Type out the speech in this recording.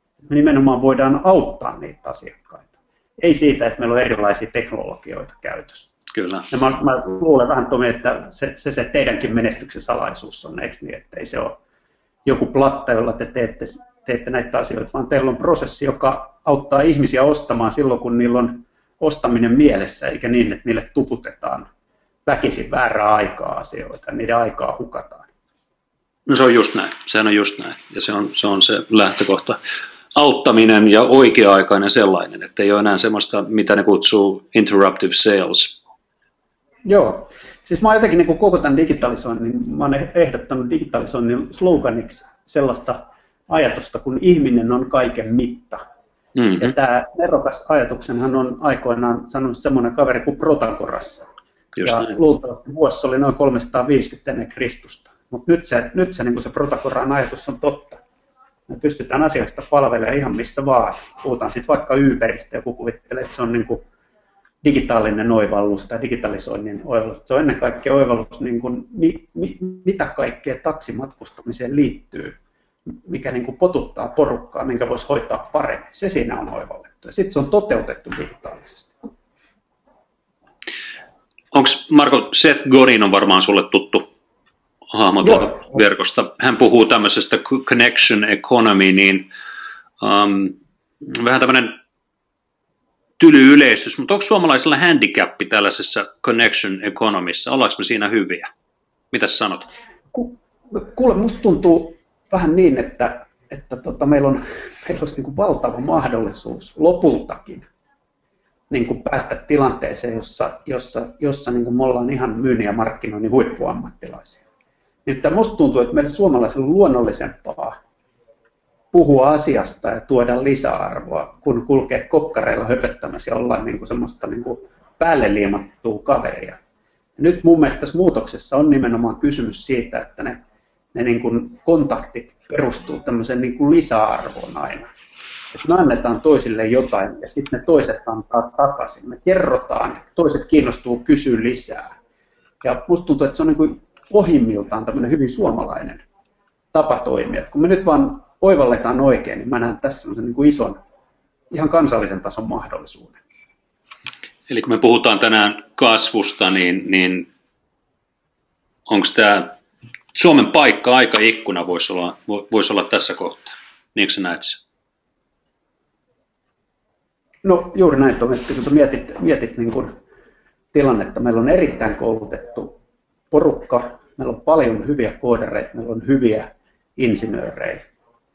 me nimenomaan voidaan auttaa niitä asiakkaita. Ei siitä, että meillä on erilaisia teknologioita käytössä. Kyllä. Ja mä, mä luulen vähän Tomi, että se, se, se teidänkin menestyksen salaisuus on, eikö niin, että ei se ole joku platta, jolla te teette, teette näitä asioita, vaan teillä on prosessi, joka auttaa ihmisiä ostamaan silloin, kun niillä on ostaminen mielessä, eikä niin, että niille tuputetaan väkisin väärää aikaa asioita, niiden aikaa hukataan. No se on just näin, sehän on just näin, ja se on se, on se lähtökohta auttaminen ja oikea-aikainen sellainen, että ei ole enää semmoista, mitä ne kutsuu interruptive sales. Joo, siis mä oon jotenkin niin koko tämän digitalisoinnin, mä oon ehdottanut digitalisoinnin sloganiksi sellaista ajatusta, kun ihminen on kaiken mitta. Mm-hmm. Ja tämä nerokas ajatuksenhan on aikoinaan sanonut semmoinen kaveri kuin Protagoras. Just ja näin. luultavasti vuosi oli noin 350 ennen Kristusta. Mutta nyt se, nyt se, niin se Protagoran ajatus on totta me pystytään asiasta palvelemaan ihan missä vaan. Puhutaan sitten vaikka Uberistä, joku kuvittelee, että se on niin kuin digitaalinen oivallus tai digitalisoinnin oivallus. Se on ennen kaikkea oivallus, niin kuin, mi, mi, mitä kaikkea taksimatkustamiseen liittyy, mikä niin kuin potuttaa porukkaa, minkä voisi hoitaa paremmin. Se siinä on oivallettu. Ja sitten se on toteutettu digitaalisesti. Onko Marko, Seth Godin on varmaan sulle tuttu hahmo tuolta verkosta. Hän puhuu tämmöisestä connection economy, niin um, vähän tämmöinen tyly yleistys, mutta onko suomalaisilla handicappi tällaisessa connection economissa? Ollaanko me siinä hyviä? Mitä sanot? Kuule, musta tuntuu vähän niin, että, että tota, meillä, on, meillä olisi niin kuin valtava mahdollisuus lopultakin niin kuin päästä tilanteeseen, jossa, jossa, jossa niin kuin me ollaan ihan myynnin ja markkinoinnin huippuammattilaisia. Että musta tuntuu, että meille suomalaisille on luonnollisempaa puhua asiasta ja tuoda lisäarvoa, kun kulkee kokkareilla höpöttämässä ja ollaan niin kuin semmoista niin kuin päälle liimattua kaveria. Ja nyt mun mielestä tässä muutoksessa on nimenomaan kysymys siitä, että ne, ne niin kuin kontaktit perustuu tämmöiseen niin kuin lisäarvoon aina. että me annetaan toisille jotain ja sitten ne toiset antaa takaisin. Me kerrotaan, toiset kiinnostuu kysyä lisää. Ja musta tuntuu, että se on niin kuin pohjimmiltaan tämmöinen hyvin suomalainen tapa toimia. Että kun me nyt vaan oivalletaan oikein, niin mä näen tässä semmoisen niin kuin ison, ihan kansallisen tason mahdollisuuden. Eli kun me puhutaan tänään kasvusta, niin, niin onko tämä Suomen paikka, aika ikkuna voisi olla, voisi olla tässä kohtaa? Niinkö sä näet sen? No juuri näin, että kun sä mietit, mietit niin kuin tilannetta, meillä on erittäin koulutettu porukka, meillä on paljon hyviä koodareita, meillä on hyviä insinöörejä,